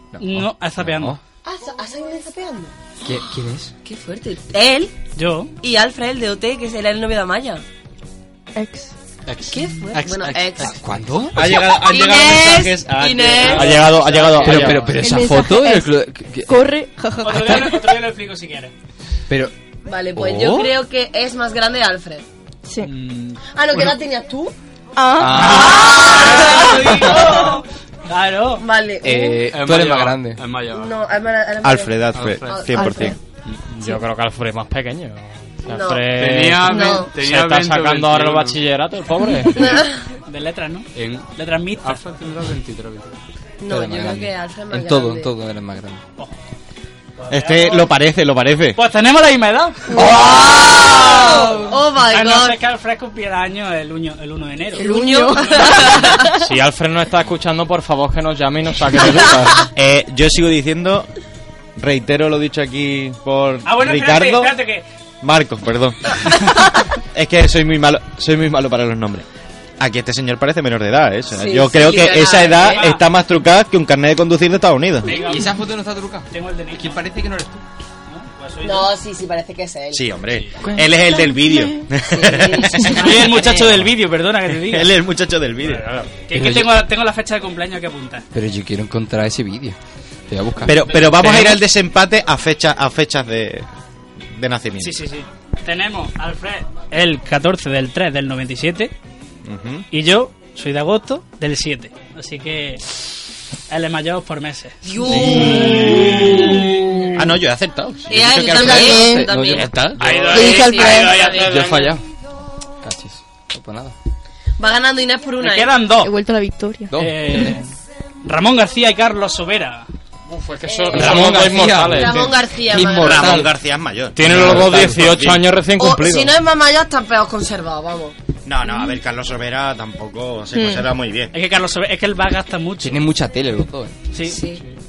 No, está peando. Ah, ¿ha salido de zapeando? ¿Qui- ¿Quién es? Qué fuerte. Él Yo. y Alfred, el de OT, que será el novio de Amaya. Ex. Qué fuerte. bueno, ex. ¿Cuándo? Ha llegado, han llegado Inés, mensajes. ah, Inés. Ha llegado, ha llegado. Pero, pero, ha llegado. pero El esa mensaje foto. es- el clu- que- que- Corre, jajaja. Otro día, lo- otro día lo explico si quieres. Pero. Vale, pues yo Oh. creo que es más grande Alfred. Sí. Ah. Ah, no, que la tenías tú. Claro. Vale. Eh, Es tú eres más mayor, grande. Es mayor. Uh, no, es más- es más- Alfred, Alfred, Alfred. 100%. Yo creo que Alfred es más pequeño. No. Alfred Tenía, ve- No. se tenía está 20, sacando ahora el 21. bachillerato, el pobre. De letras, ¿no? En Letras mixtas. Alfa tendrá 23. 24. No, Tú yo eres creo más que grande. Alfred es más En todo, grande. en todo eres más grande. Este lo parece, lo parece. Pues tenemos la misma edad. Oh my A Ah, no god. ser que Alfred cumpliera año el, uño- el 1 de enero. El uño. Si Alfred nos está escuchando, por favor que nos llame y nos saque de dudas. Eh, yo sigo diciendo, reitero lo dicho aquí por Ah, bueno, Ricardo. espérate, espérate que... Marcos, perdón. es que soy muy malo, soy muy malo para los nombres. Aquí este señor parece menor de edad, ¿eh? O sea, Sí, yo sí, creo que de esa la- edad de la- está más trucada que un carnet de conducir de Estados Unidos. ¿Y esa foto no está trucada? Tengo el Que parece que no eres tú. No, sí, sí, parece que es él. Sí, hombre. Él es el del vídeo. Soy el muchacho del vídeo, perdona que te diga. Él es el muchacho del vídeo. Que, que tengo, tengo la fecha de cumpleaños que apuntar. Pero yo quiero encontrar ese vídeo. Te voy a buscar. Pero, pero vamos a ir al desempate a, fecha, a fechas de, de nacimiento. Sí, sí, sí. Tenemos a Alfred el 14 del 3 del 97 y yo soy de agosto del 7. Así que él es mayor por meses. Ah, no, yo he acertado. Yo Eh, he dicho yo que también, yo Alfredo- Ya también. está. Ahí Yo- doy, Yo dije ahí Alfredo. doy, ahí doy, Yo he ahí fallado. Cachis. No, pues nada. Va ganando Inés por una. Me ¿eh? quedan dos. He vuelto a la victoria. Dos. Eh, Ramón García y Carlos Sobera. Uf, es que son- son Ramón los dos García. inmortales. Eh, Ramón García, Qué madre. inmortal. Ramón García es mayor. Tienen los dos 18 años recién O, cumplidos. Oh, si no es mamá, ya están peor conservados, vamos. No, no, a ver, Carlos Sobera tampoco se Mm. conserva muy bien. Es que Carlos Sobera, es que él va a gastar mucho. Tienen mucha tele los dos. eh. Sí.